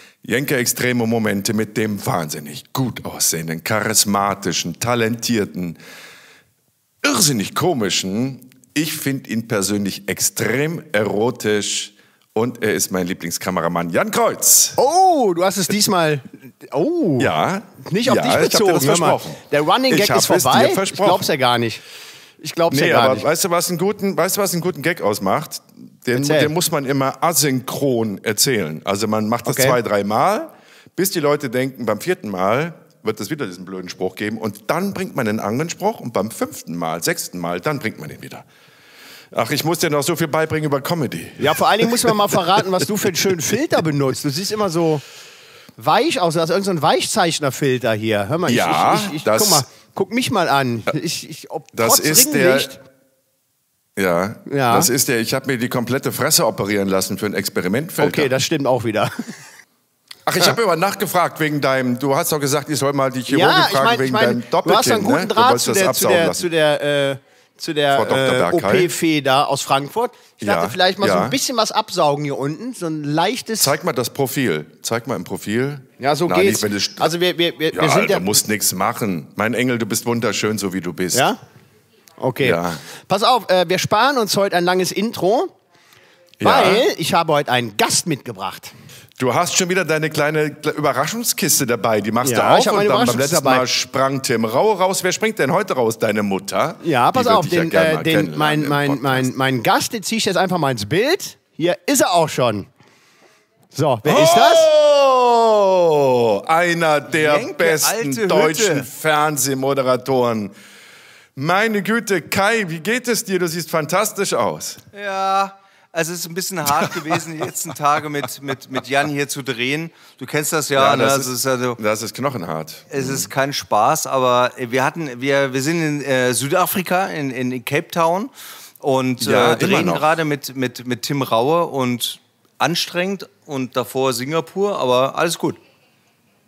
Jenke Extreme Momente mit dem wahnsinnig gut aussehenden, charismatischen, talentierten, irrsinnig komischen, ich finde ihn persönlich extrem erotisch und er ist mein Lieblingskameramann Jan Kreuz. Oh, du hast es diesmal. Oh. Ja. Nicht auf ja, dich bezogen. Ich versprochen. Der Running Gag ist vorbei. Ich glaub's ja gar nicht. Ich glaub's Nee, ja gar aber nicht. weißt du, was einen guten, weißt du, was einen guten Gag ausmacht? Den, den muss man immer asynchron erzählen. Also man macht das Okay. zwei, drei Mal, bis die Leute denken, beim vierten Mal wird es wieder diesen blöden Spruch geben und dann bringt man einen anderen Spruch und beim fünften Mal, sechsten Mal, dann bringt man ihn wieder. Ach, ich muss dir noch so viel beibringen über Comedy. Ja, vor allen Dingen muss man mal verraten, was du für einen schönen Filter benutzt. Du siehst immer so weich aus. Du hast irgendein so Weichzeichnerfilter hier. Hör mal, ich, Ja, ich, ich, ich, das- guck mal, guck mich mal an. Ich, ich, ob, Das ist der- Ringlicht, Ja, Ja. das ist der, ich habe mir die komplette Fresse operieren lassen für ein Experimentfilter. Okay, das stimmt auch wieder. Ach, ich habe aber nachgefragt wegen deinem, du hast doch gesagt, ich soll mal die Chirurgin Ja, ich fragen ich wegen mein, deinem du Doppelkinn. hast einen guten ne? Du Draht wolltest zu das der, zu der, zu der, äh, zu der äh. OP-Fee da aus Frankfurt. Ich dachte, Ja, vielleicht mal so ja. ein bisschen was absaugen hier unten. So ein leichtes. Zeig mal das Profil. Zeig mal im Profil. Ja, so Na, geht's. Nicht, Also wir, wir, wir, ja, wir sind ja. du musst nichts machen. Mein Engel, du bist wunderschön, so wie du bist. Ja? Okay. Ja. Pass auf, äh, wir sparen uns heute ein langes Intro, weil ich habe heute einen Gast mitgebracht. Du hast schon wieder deine kleine Kle- Überraschungskiste dabei. Die machst Ja, du auf. ich und dann beim letzten dabei. Mal sprang Tim Rau raus. Wer springt denn heute raus? Deine Mutter? Ja, pass auf, ja den, gern äh, den, mein, mein, mein, mein Gast, den ziehe ich jetzt einfach mal ins Bild. Hier ist er auch schon. So, wer ist das? Oh, einer der Jenke, besten deutschen Hütte. Fernsehmoderatoren. Meine Güte, Kai, wie geht es dir? Du siehst fantastisch aus. Ja, also es ist ein bisschen hart gewesen, die letzten Tage mit, mit, mit Jan hier zu drehen. Du kennst das ja, ne? das, Also es ist also, das ist knochenhart. es ist kein Spaß, aber wir hatten, wir, wir sind in äh, Südafrika, in, in Cape Town und Ja, äh, drehen gerade mit, mit, mit Tim Raue und anstrengend und davor Singapur, aber alles gut.